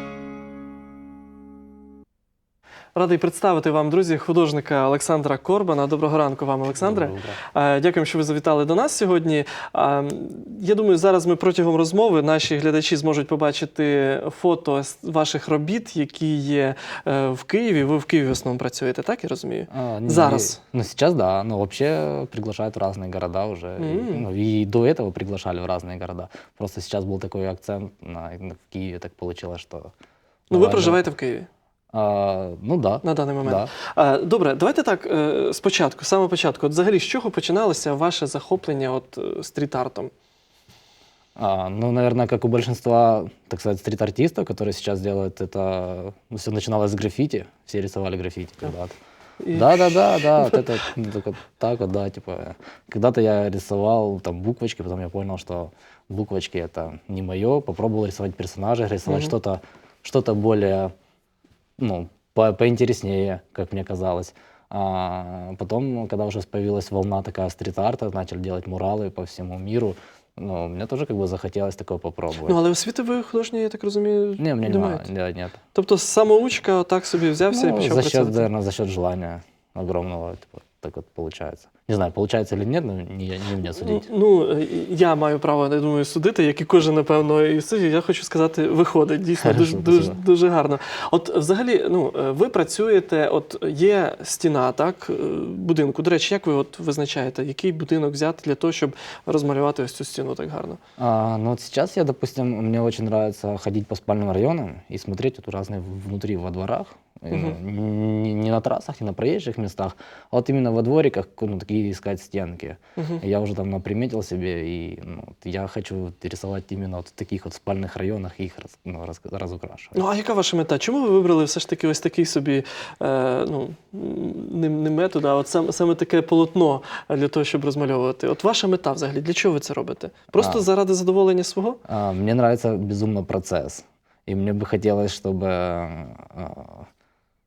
Радий представити вам, друзі, художника Олександра Корбана. Доброго ранку вам, Олександре. Доброго. Е, дякуємо, що ви завітали до нас сьогодні. Е, я думаю, зараз ми протягом розмови наші глядачі зможуть побачити фото ваших робіт, які є е, в Києві. Ви в Києві в основному працюєте, так я розумію? А, не, зараз. Ну, зараз, так. Ну, взагалі приглашають в різні міста вже. Mm ну, і до цього приглашали в різні міста. Просто зараз був такий акцент на, в Києві, так вийшло, що... Ну, ви проживаєте в Києві? А, Ну да. На даний момент. Да. А, Добре, давайте так е, спочатку, саме початку. От Взагалі, з чого починалося ваше захоплення от е, стріт-артом? А, ну, наверное, как у большинства, так сказать, стрит-артистов, которые сейчас делают это, ну, все начиналось с граффити, все рисовали граффити когда-то. Да, да, да, да, вот это ну, только так вот, да, типа, когда-то я рисовал там буквочки, потом я понял, что буквочки это не мое, попробовал рисовать персонажей, рисовать mm-hmm. что-то, что-то более ну, по- поинтереснее, как мне казалось. А потом, когда уже появилась волна такая стрит-арта, начали делать муралы по всему миру, ну, мне тоже как бы захотелось такого попробовать. Ну, але освіти ви художні, я так розумію, Ні, у меня не нема, маєте. да. Тобто самоучка так собі взявся і Ну, почав за счет, працювати. наверное, за счет желания огромного, типа, так вот получается. Не знаю, получается или нет, но не, не мне судить. Ну, е, я маю право, я думаю, судити, як і кожен, напевно, і судді. Я хочу сказати, виходить дійсно дуже, дуже, дуже гарно. От взагалі, ну, е, ви працюєте, от є стіна, так, е, будинку. До речі, як ви от визначаєте, який будинок взяти для того, щоб розмалювати ось цю стіну так гарно? А, ну вот сейчас я, допустим, мне очень нравится ходить по спальным районам и смотреть вот разные внутри во дворах, и, ну, не, не на трассах, не на проезжих местах, а вот именно во двориках, ну, такие искать стенки. Угу. Я уже давно наприметил себе, и ну, я хочу рисовать именно от таких от спальних районах їх ну, роз, розукрашувати. Ну а яка ваша мета? Чому ви вибрали все ж таки ось такий собі е, ну, не, не метод, а от сам, саме таке полотно для того, щоб розмальовувати? От ваша мета взагалі, для чого ви це робите? Просто а, заради задоволення свого? А, мені подобається безумно процес. І мені би хотілося, щоб. А,